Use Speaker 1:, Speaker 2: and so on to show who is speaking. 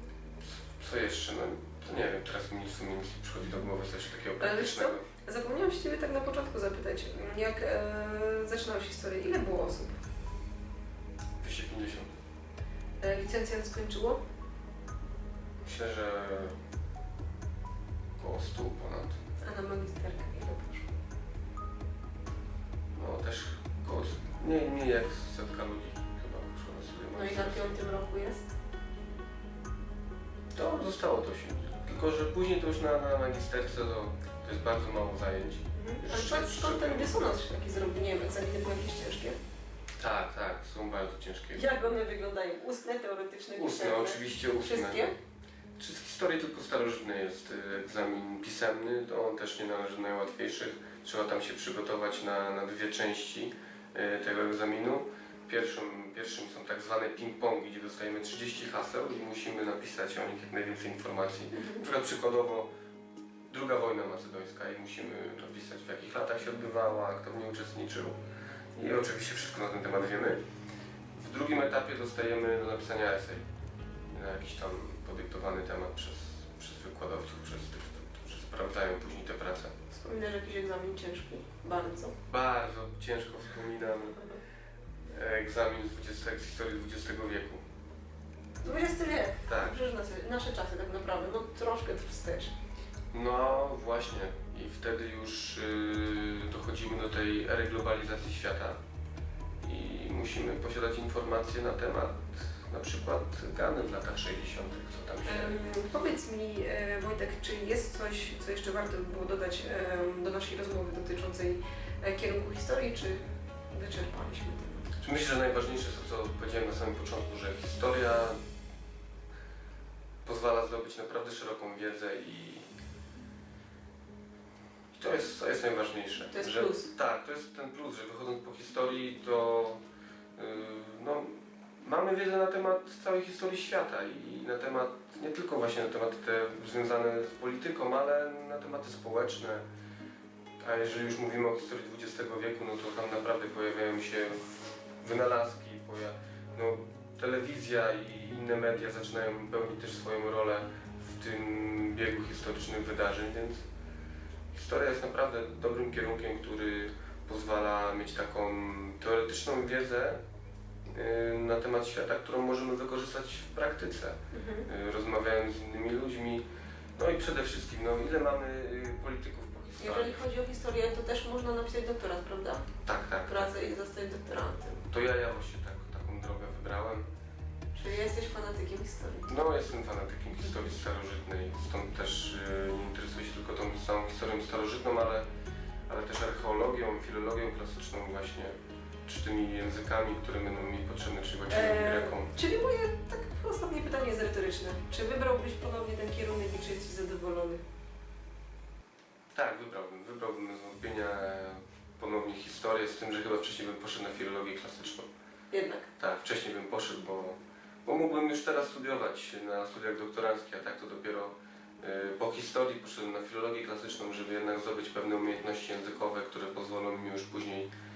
Speaker 1: Co jeszcze? No to nie wiem, teraz mi w sumie nic nie przychodzi do głowy coś takiego
Speaker 2: co?
Speaker 1: praktycznego.
Speaker 2: Zapomniałam się Ciebie tak na początku zapytać, jak e, zaczynałeś historię, ile było osób?
Speaker 1: 250.
Speaker 2: E, licencjant skończyło?
Speaker 1: Myślę, że już na, na magisterce to, to jest bardzo mało zajęć.
Speaker 2: Mhm. Ale powiedz, skąd ten dysonans się taki zrobił? Nie wiem, egzaminy były jakieś ciężkie?
Speaker 1: Tak, tak, są bardzo ciężkie.
Speaker 2: Jak one wyglądają? Ustne, teoretyczne,
Speaker 1: Ustne,
Speaker 2: pisemne?
Speaker 1: oczywiście ustne.
Speaker 2: Wszystkie?
Speaker 1: Czy z historii tylko starożytnej jest y, egzamin pisemny, to on też nie należy do najłatwiejszych. Trzeba tam się przygotować na, na dwie części y, tego egzaminu. Pierwszym, pierwszym są tak zwane ping-pongi, gdzie dostajemy 30 haseł i musimy napisać o nich jak najwięcej informacji. Na
Speaker 2: Mhm.
Speaker 1: przykład przykładowo druga wojna macedońska i musimy napisać w jakich latach się odbywała, kto w niej uczestniczył i oczywiście wszystko na ten temat wiemy. W drugim etapie dostajemy do napisania esej na jakiś tam podyktowany temat przez, przez wykładowców, przez tych, którzy sprawdzają później te prace.
Speaker 2: Wspominasz jakiś egzamin ciężki? Bardzo.
Speaker 1: Bardzo ciężko wspominam egzamin z, 20, z historii XX wieku.
Speaker 2: XX wiek.
Speaker 1: Tak.
Speaker 2: Przecież nasze, nasze czasy tak naprawdę, no troszkę wstecz.
Speaker 1: No właśnie i wtedy już yy, dochodzimy do tej ery globalizacji świata i musimy posiadać informacje na temat na przykład Gany w latach 60., co tam się...
Speaker 2: Em, powiedz mi, e, Wojtek, czy jest coś, co jeszcze warto by było dodać em, do naszej rozmowy dotyczącej e, kierunku historii, czy wyczerpaliśmy
Speaker 1: Myślę, że najważniejsze jest to, co powiedziałem na samym początku, że historia pozwala zdobyć naprawdę szeroką wiedzę i i to jest, to jest najważniejsze.
Speaker 2: To jest
Speaker 1: że,
Speaker 2: plus.
Speaker 1: Tak, to jest ten plus, że wychodząc po historii, to yy, no, mamy wiedzę na temat całej historii świata i na temat, nie tylko właśnie na tematy te związane z polityką, ale na tematy społeczne. A jeżeli już mówimy o historii XX wieku, no to tam naprawdę pojawiają się wynalazki, poja- no, telewizja i inne media zaczynają pełnić też swoją rolę w tym biegu historycznych wydarzeń, więc historia jest naprawdę dobrym kierunkiem, który pozwala mieć taką teoretyczną wiedzę y, na temat świata, którą możemy wykorzystać w praktyce,
Speaker 2: Mhm.
Speaker 1: y, rozmawiając z innymi ludźmi. No i przede wszystkim, no ile mamy y, polityków po historii?
Speaker 2: Jeżeli chodzi o historię, to też można napisać doktorat, prawda?
Speaker 1: Tak, tak.
Speaker 2: Pracę i zostać doktorantem.
Speaker 1: To ja, ja właśnie tak, taką drogę wybrałem.
Speaker 2: Czyli jesteś fanatykiem historii.
Speaker 1: No, jestem fanatykiem historii starożytnej, stąd też y, nie interesuję się tylko tą samą historią starożytną, ale, ale też archeologią, filologią klasyczną właśnie, czy tymi językami, które będą mi potrzebne, czyli łaciną
Speaker 2: Eee,
Speaker 1: greką.
Speaker 2: czyli moje tak ostatnie pytanie jest retoryczne. Czy wybrałbyś ponownie ten kierunek i czy jesteś zadowolony?
Speaker 1: Tak, wybrałbym. Wybrałbym bez wątpienia ponownie historię, z tym, że chyba wcześniej bym poszedł na filologię klasyczną.
Speaker 2: Jednak.
Speaker 1: Tak, wcześniej bym poszedł, bo, bo mógłbym już teraz studiować na studiach doktoranckich, a tak to dopiero y, po historii poszedłem na filologię klasyczną, żeby jednak zdobyć pewne umiejętności językowe, które pozwolą mi już później